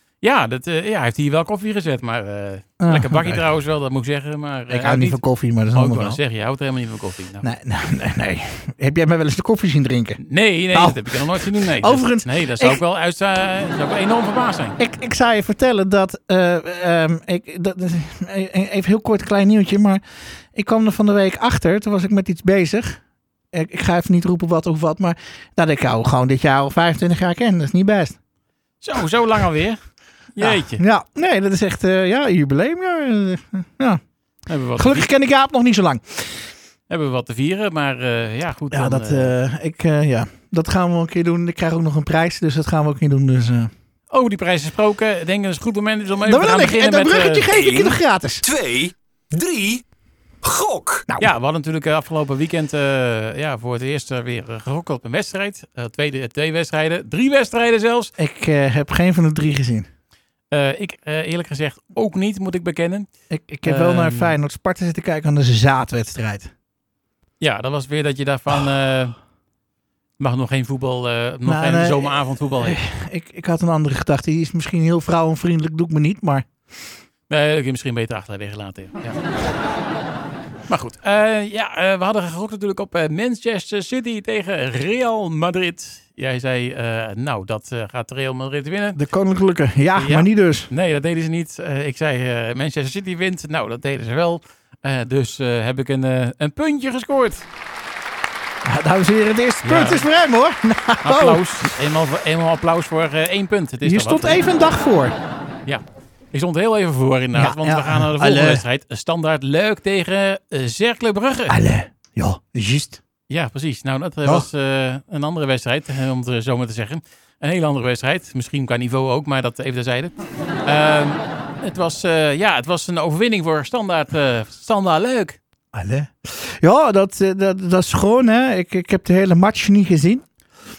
Ja, dat, eh, ja, hij heeft hier wel koffie gezet, maar eh, Ah, lekker bakje trouwens wel, dat moet ik zeggen. Maar, eh, Ik hou niet van koffie, maar dat is ik wou verhaal. zeggen, je houdt helemaal niet van koffie. Nou. Nee, nee, nee, nee. Heb jij mij wel eens de koffie zien drinken? Nee, nee, Nou. dat heb ik nog nooit gezien. Nee, Overigens, dat, nee, dat zou ik- ik wel uit, uh, zou wel enorm verbaasd zijn. Ik, ik zou je vertellen dat, eh, ehm, ik, dat, dat- even heel kort klein nieuwtje, maar ik kwam er van de week achter, toen was ik met iets bezig. Ik, ik ga even niet roepen wat of wat, maar dat ik jou gewoon dit jaar al 25 jaar ken, dat is niet best. Zo, zo lang alweer. Jeetje. Ja, ja nee, dat is echt, eh, ja, jubileumjaar. eh, ja. Hebben, we wat Gelukkig ken ik Jaap nog niet zo lang. hebben we wat te vieren, maar eh, ja, goed. Ja, dan, dat, eh, eh, ik, eh, ja, dat gaan we een keer doen. Ik krijg ook nog een prijs, dus dat gaan we ook niet doen. Dus, eh. over die prijs gesproken, ik denk dat het een goed moment is om even te ik. En beginnen dat met... bruggetje eh, geef ik je nog gratis. 2, 3, gok. Nou, Ja, we hadden natuurlijk eh, afgelopen weekend eh, ja, voor het eerst eh, weer eh, gerokt op een wedstrijd. Eh, tweede, twee wedstrijden, drie wedstrijden zelfs. ik eh, heb geen van de drie gezien. Eh, ik eh, eerlijk gezegd ook niet, moet ik bekennen. Ik, ik heb wel naar Ehm. Feyenoord Sparta zitten kijken aan de zaadwedstrijd. Ja, dat was weer dat je daarvan... eh, mag nog geen voetbal, nog Nou, geen nee, zomeravond voetbal heeft. Ik, ik had een andere gedachte. Die is misschien heel vrouwenvriendelijk, doe ik me niet. Maar Nee, dat kun je misschien beter achterwege laten. Ja. Maar goed, eh, ja, eh, we hadden gegokt natuurlijk op eh, Manchester City tegen Real Madrid. Jij zei, nou, dat gaat Real Madrid winnen. de koninklijke, ja, Ja. maar niet dus. Nee, dat deden ze niet. Ik zei, Manchester City wint. Nou, dat deden ze wel. Dus heb ik een, een puntje gescoord. Ja, dames en heren, het eerste Ja. punt is voor hem hoor. Nou, Applaus. Eenmaal, eenmaal applaus voor één punt. Het is je toch stond wat? even een dag voor. Ik stond heel even voor inderdaad, want we gaan naar de volgende Allee. wedstrijd. Standaard leuk tegen uh, Cercle Brugge. Alle, ja, juist. Ja, precies. Nou, dat eh, Ja. was eh, een andere wedstrijd, eh, om het zo maar te zeggen. Een hele andere wedstrijd. Misschien qua niveau ook, maar dat even terzijde. Ehm het, was, eh, ja, het was een overwinning voor Standaard, eh, standaard leuk. Alle. Ja, dat, eh, dat, dat is gewoon hè. Ik, ik heb de hele match niet gezien.